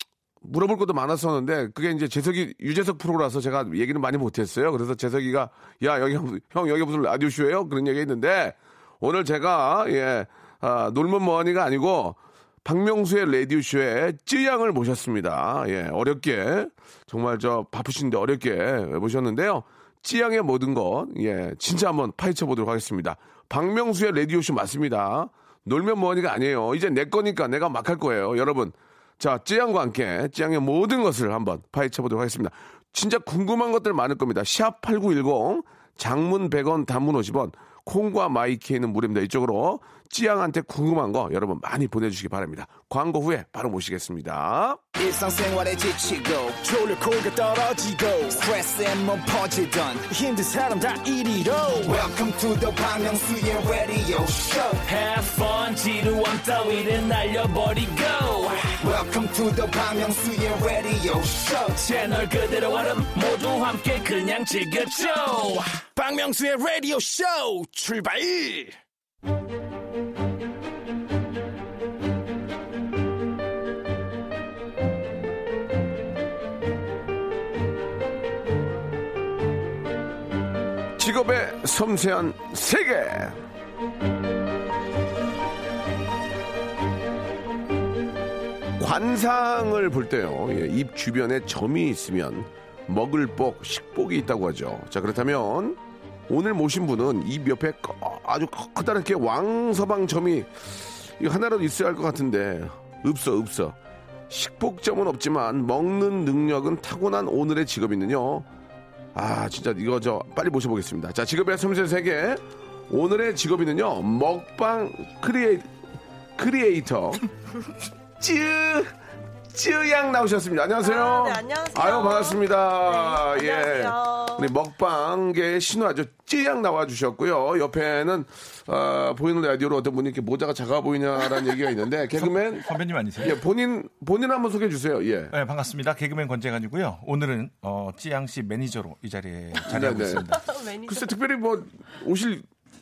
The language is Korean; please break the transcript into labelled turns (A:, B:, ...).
A: 물어볼 것도 많았었는데, 그게 이제 재석이, 유재석 프로라서 제가 얘기를 많이 못했어요. 그래서 재석이가, 야, 여기, 무슨- 형, 여기 무슨 라디오쇼예요 그런 얘기 했는데, 오늘 제가, 예, 아, 놀면 뭐하니가 아니고, 박명수의 라디오쇼에 쯔양을 모셨습니다. 예, 어렵게, 정말 저 바쁘신데 어렵게 모셨는데요. 찌양의 모든 것, 예, 진짜 한번 파헤쳐 보도록 하겠습니다. 박명수의 라디오쇼 맞습니다. 놀면 뭐하니가 아니에요. 이제 내 거니까 내가 막 할 거예요. 여러분, 자, 찌양과 함께 찌양의 모든 것을 한번 파헤쳐 보도록 하겠습니다. 진짜 궁금한 것들 많을 겁니다. 샵8910, 장문 100원, 단문 50원, 콩과 마이키에는 무료입니다. 이쪽으로 찌양한테 궁금한 거 여러분 많이 보내주시기 바랍니다. 광고 후에 바로 모시겠습니다.
B: 일상생활에 지치고, 졸려 코가 떨어지고, 스트레스에 몸 퍼지던, 힘든 사람 다 이리로. welcome to the Bang Myung-soo's radio show
C: Have fun 지루함 따위를 날려버리고
B: welcome to the Bang Myung-soo's radio show
C: 채널 그대로 얼음 모두 함께 그냥 즐겨줘
D: 박명수의 라디오 쇼 출발.
A: 직업의 섬세한 세계. 관상을 볼 때요, 예, 입 주변에 점이 있으면 먹을 복, 식복이 있다고 하죠. 자, 그렇다면 오늘 모신 분은 입 옆에 커- 아주 커다랗게 왕서방 점이 이거 하나라도 있어야 할 것 같은데 없어 없어 식복점은 없지만 먹는 능력은 타고난 오늘의 직업인은요 아 진짜 이거 저 빨리 모셔보겠습니다 자 직업의 섬세 세계 오늘의 직업인은요 먹방 크리에이, 크리에이터 쯔 쯔양 나오셨습니다 안녕하세요
E: 아, 네, 안녕하세요.
A: 아유 반갑습니다
E: 네,
A: 예
E: 안녕하세요.
A: 우리 먹방계 신화죠 쯔양 나와주셨고요 옆에는 아, 보이는 라디오로 어떤 분이 이렇게 모자가 작아 보이냐라는 얘기가 있는데 개그맨
F: 선배님 아니세요?
A: 예 본인 본인 한번 소개해 주세요 예
F: 네, 반갑습니다. 개그맨 권재관이고요. 오늘은 어, 찌양 씨 매니저로 이 자리에 자리하고
A: 네, 네.
F: 있습니다.
E: 매니저.
A: 글쎄 특별히 뭐 오실